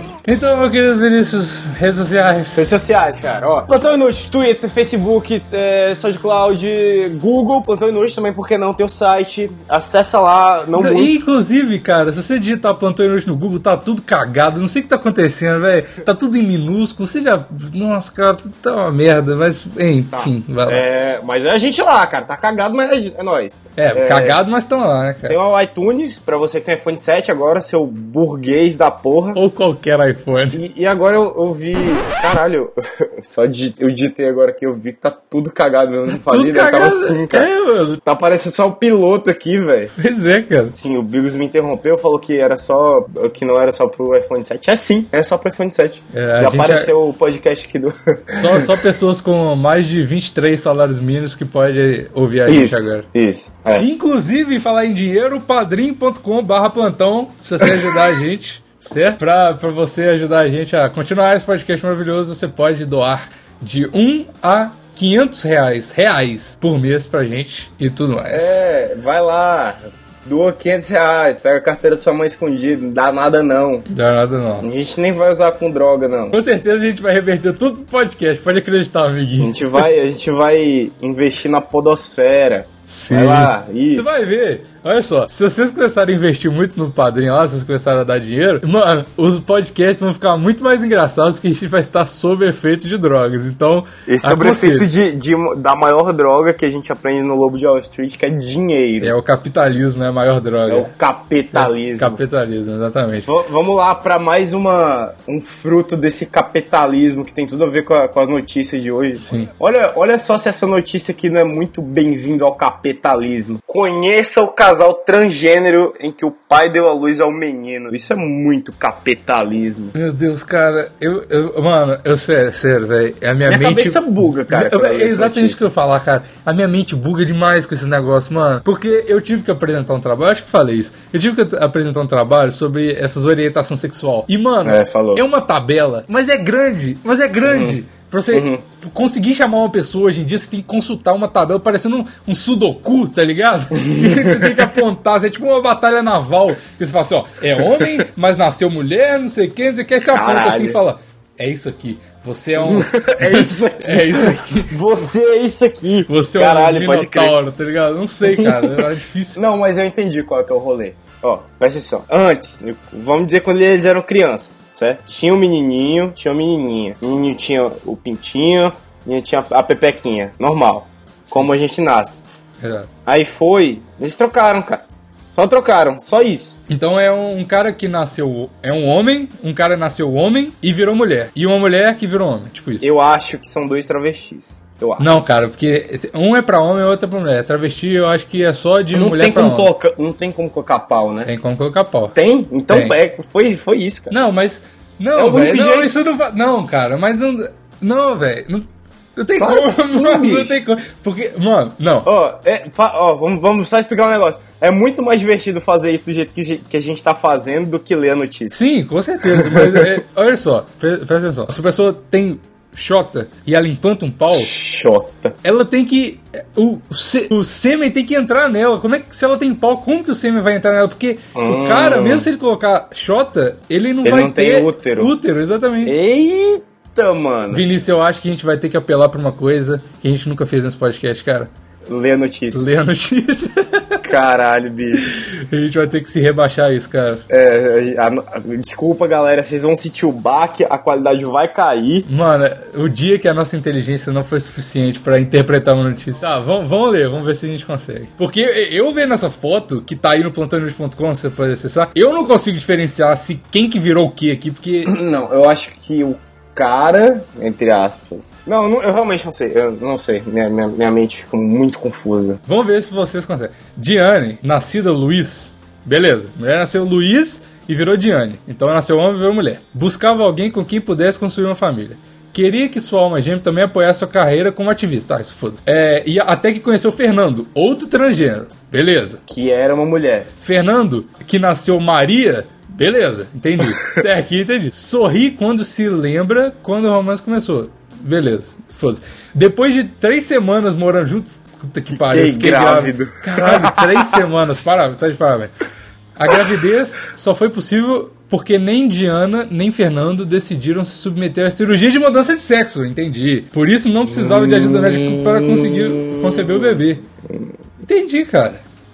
Então, meu querido Vinícius, redes sociais. Redes sociais, cara, ó. Plantão Inútil, Twitter, Facebook, é, SoundCloud, Google, Plantão Inútil também, porque não tem o site. Acessa lá, não muito. E, inclusive, cara, se você digitar Plantão Inútil no Google, tá tudo cagado, não sei o que tá acontecendo, velho. Tá tudo em minúsculo, você já... Nossa, cara, tá uma merda, mas enfim, vai lá. É, É, mas é a gente lá, cara. Tá cagado, mas é nós. cagado, mas tão lá, né, cara? Tem o iTunes, pra você que tem iPhone 7 agora, seu burguês da porra. Ou qualquer iPhone. E, e agora eu, eu vi. Caralho, só digi- eu digitei agora que eu vi que tá tudo cagado mesmo. Não fazia, tudo ideia, cagado. tava assim, cara. É, mano. Tá parecendo só o piloto aqui, velho. Pois é, cara. Sim, o Bigos me interrompeu, falou que era só que não era só pro iPhone 7. É sim, é só pro iPhone 7. É, a Já gente apareceu o podcast aqui do Só, só pessoas com mais de 23 salários mínimos que podem ouvir a gente Isso. agora. Isso. É. Inclusive, falar em dinheiro, padrim.com barra plantão, se você ajudar a gente, certo? Pra, pra você ajudar a gente a continuar esse podcast maravilhoso, você pode doar de 1 a 500 reais, reais por mês pra gente e tudo mais. É, vai lá, doa 500 reais, pega a carteira da sua mãe escondida, não dá nada não. Não dá nada não. A gente nem vai usar com droga não. Com certeza a gente vai reverter tudo pro podcast, pode acreditar, A amiguinho. gente vai, a gente vai investir na podosfera. Sim. Vai lá, Você isso. vai ver, olha só, se vocês começarem a investir muito no padrinho lá, se vocês começarem a dar dinheiro, mano, os podcasts vão ficar muito mais engraçados porque a gente vai estar sob efeito de drogas. Então, Esse sobre o aconselho. efeito de, de- da maior droga que a gente aprende no Lobo de Wall Street, que é dinheiro. É o capitalismo, é a maior droga. É o capitalismo. Capitalismo, exatamente. V- vamos lá para mais uma um fruto desse capitalismo que tem tudo a ver com, a- com as notícias de hoje. Sim. Olha, olha só se essa notícia aqui não é muito bem-vindo ao capitalismo. Conheça o casal transgênero em que o pai deu à luz ao menino. Isso é muito capitalismo. Meu Deus, cara, eu, eu- mano, eu sério, sério, velho, a minha, Minha mente cabeça buga, cara, Eu- quando eu é leio essa exatamente o que notícia. eu falar, cara. A minha mente buga demais com esses negócios, mano. Porque eu tive que apresentar um trabalho, acho que falei isso. Eu tive que at- apresentar um trabalho sobre essas orientações sexual. E, mano, É, falou. Uhum. uma tabela, mas é grande, mas é grande. Pra você conseguir chamar uma pessoa hoje em dia, você tem que consultar uma tabela parecendo um, um sudoku, tá ligado? E você tem que apontar, assim, é tipo uma batalha naval. Que você fala assim, ó, é homem, mas nasceu mulher, não sei o que, não sei o que. Aí você aponta Caralho. assim e fala, é isso aqui, você é um... É isso aqui. é isso aqui. Você é isso aqui. Você é um Caralho, pode crer. minotauro, tá ligado? Não sei, cara, é difícil. Não, mas eu entendi qual que é o rolê. Ó, presta atenção. Antes, vamos dizer quando eles eram crianças, certo? Tinha o menininho, tinha a menininha. O menininho tinha o pintinho, e tinha a pepequinha. Normal. Como a gente nasce. É. Aí foi, eles trocaram, cara. Só trocaram, só isso. Então é um, um cara que nasceu... É um homem, um cara nasceu homem e virou mulher. E uma mulher que virou homem, tipo isso. Eu acho que são dois travestis. Eu acho. Não, cara, porque um é pra homem e outro é pra mulher. Travesti eu acho que é só de mulher tem pra como homem. colocar, não tem como colocar pau, né? Tem como colocar pau. Tem? Então Tem. é, foi, foi isso, cara. Não, mas. É Não, o único velho. Não, jeito. isso não faz. Não, cara, mas não. Não, velho. Não, não tem Claro como. que sim, mano, não bicho. tem como. Porque, mano, não. Ó, é, fa- ó, vamos, vamos só explicar um negócio. É muito mais divertido fazer isso do jeito que, ge- que a gente tá fazendo do que ler a notícia. Sim, com certeza. Mas é, olha só, pre- presta atenção. Se a pessoa tem xota e ela implanta um pau, Chota. ela tem que. O, se- o sêmen tem que entrar nela. Como é que se ela tem pau, como que o sêmen vai entrar nela? Porque o Hum. cara, mesmo se ele colocar xota, ele não Ele vai não tem ter útero. Útero, exatamente. Eita, mano. Vinícius, eu acho que a gente vai ter que apelar pra uma coisa que a gente nunca fez nesse podcast, cara. Lê a notícia. Ler a notícia. Caralho, bicho. A gente vai ter que se rebaixar isso, cara. É, a no- a- desculpa, galera. Vocês vão sentir o baque, a qualidade vai cair. Mano, o dia que a nossa inteligência não foi suficiente pra interpretar uma notícia. Tá, vamos, vamos ler, vamos ver se a gente consegue. Porque eu vendo essa foto, que tá aí no plantonews.com, você pode acessar, eu não consigo diferenciar se quem que virou o que aqui, porque. Não, eu acho que o cara, entre aspas. Não, não- eu realmente não sei. Eu não sei. Minha, minha, minha mente ficou muito confusa. Vamos ver se vocês conseguem. Diane, nascida Luiz. Beleza, mulher nasceu Luiz e virou Diane. Então nasceu homem e virou mulher. Buscava alguém com quem pudesse construir uma família. Queria que sua alma gêmea também apoiasse sua carreira como ativista. Ah, isso foda é, E até que conheceu o Fernando, outro transgênero. Beleza. Que era uma mulher. Fernando, que nasceu Maria. Beleza, entendi. Até aqui entendi. Sorri quando se lembra quando o romance começou. Beleza, foda-se. Depois de três semanas morando junto. Puta que pariu, Fiquei fiquei grávido. Caralho, três semanas. Parabéns, tá de parabéns. A gravidez só foi possível porque nem Diana nem Fernando decidiram se submeter à cirurgia de mudança de sexo, entendi. Por isso não precisava de ajuda médica para conseguir conceber o bebê. Entendi, cara.